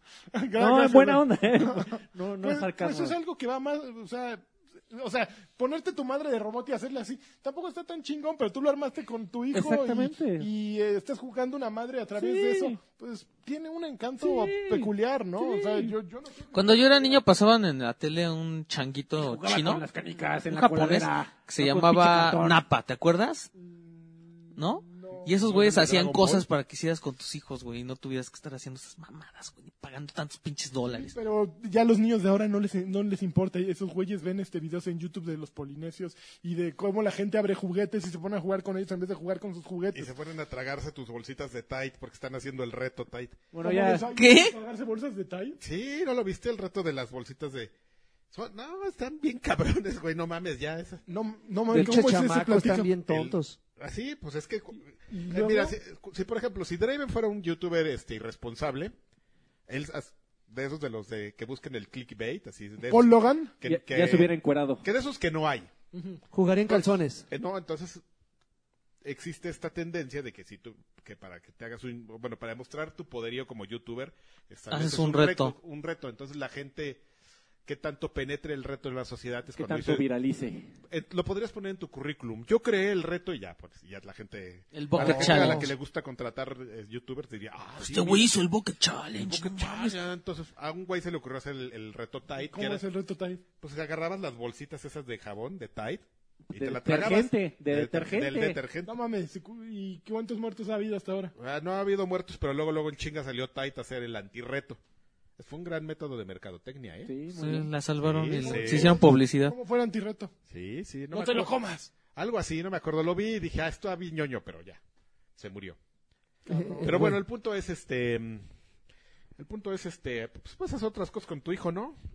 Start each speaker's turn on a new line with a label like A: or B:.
A: no,
B: gracias,
A: es buena
B: güey.
A: onda. ¿eh? No, no es
B: Pues,
A: sarcasmo.
B: pues es algo que va más, o sea, o sea, ponerte tu madre de robot y hacerle así, tampoco está tan chingón, pero tú lo armaste con tu hijo y-
A: Exactamente.
B: y, eh, estás jugando una madre a través
A: Sí.
B: de eso, pues tiene un encanto
A: Sí.
B: peculiar, ¿no? O sea, yo, yo no creo que-
C: Cuando yo era niño pasaban en la tele un changuito
A: Jugaba
C: chino,
A: con las canicas en
C: un
A: la
C: japonés,
A: coladera,
C: que se
A: no con
C: llamaba
A: pinche cartón.
C: Napa, ¿te acuerdas? ¿No? Y esos güeyes
D: ¿De
C: hacían
D: Dragon
C: cosas
D: Ball?
C: para que hicieras con tus hijos, güey, y no tuvieras que estar haciendo esas mamadas, güey, ni pagando tantos pinches dólares.
B: Pero ya los niños de ahora no les, no les importa. Esos güeyes ven este videos en YouTube de los polinesios y de cómo la gente abre juguetes y se pone a jugar con ellos en vez de jugar con sus
D: Y
B: juguetes.
D: se ponen a tragarse tus bolsitas de Tide porque están haciendo el reto Tide.
A: Bueno,
B: ¿Cómo
A: ya.
B: les-
C: ¿Qué?
B: ¿Pagarse bolsas de Tide?
D: Sí, ¿no lo viste el reto de las bolsitas de... Son- No, están bien cabrones, güey, no mames, ya. Esa...
B: No, no mames,
E: Pinches
B: ¿cómo es ese
E: chamacos
B: platillo?
E: están bien tontos.
D: Así, pues es que...
B: y
D: eh,
B: luego-
D: mira, si, si, por ejemplo, si Draven fuera un youtuber este irresponsable, él as- de esos de los de que busquen el clickbait, así de esos
B: Paul Logan,
D: que,
A: ya,
D: que-
A: ya se hubiera encuerado.
D: que de esos que no hay.
E: Jugaría en calzones.
D: Eh, no, entonces existe esta tendencia de que si tú que para que te hagas un bueno, para demostrar tu poderío como youtuber, estableces
C: Haces un reto.
D: un reto, entonces la gente que tanto penetre el reto en la sociedad es
A: Que
D: cuando
A: tanto
D: dice,
A: viralice.
D: eh, lo podrías poner en tu currículum. Yo creé el reto y ya, pues, y ya la gente
C: El
D: a
C: Bucket
D: la gente a la
C: Challenge.
D: que le gusta contratar eh, youtubers diría, "Ah, sí,
C: Este güey hizo el Bucket Challenge.
D: Bucket Challenge". Ah, Entonces, a un güey se le ocurrió hacer el, el reto Tide, que
B: ¿cómo
D: era,
B: es el reto Tide?
D: pues agarrabas las bolsitas esas de jabón, de Tide, y
A: De
D: te la tragabas.
A: detergente, de
D: Del-
A: detergente.
D: Del detergente.
B: No mames, ¿y cuántos muertos ha habido hasta ahora?
D: Ah, no ha habido muertos, pero luego, luego en chinga salió Tite a hacer el antirreto. Fue un gran método de mercadotecnia, ¿eh?
A: Sí, muy
C: Sí,
A: bien.
C: la salvaron
D: Sí,
C: y la-
D: sí.
C: se hicieron publicidad.
B: ¿Cómo fue el antirreto?
D: Sí, sí.
B: No,
D: me
B: te lo
D: acuerdo.
B: comas.
D: Algo así, no me acuerdo. Lo vi y dije, ah, esto había ñoño, pero ya. Se murió.
E: Eh,
D: Pero bueno, el punto es este... mm, El punto es este... Pues puedes hacer otras cosas con tu hijo, ¿no?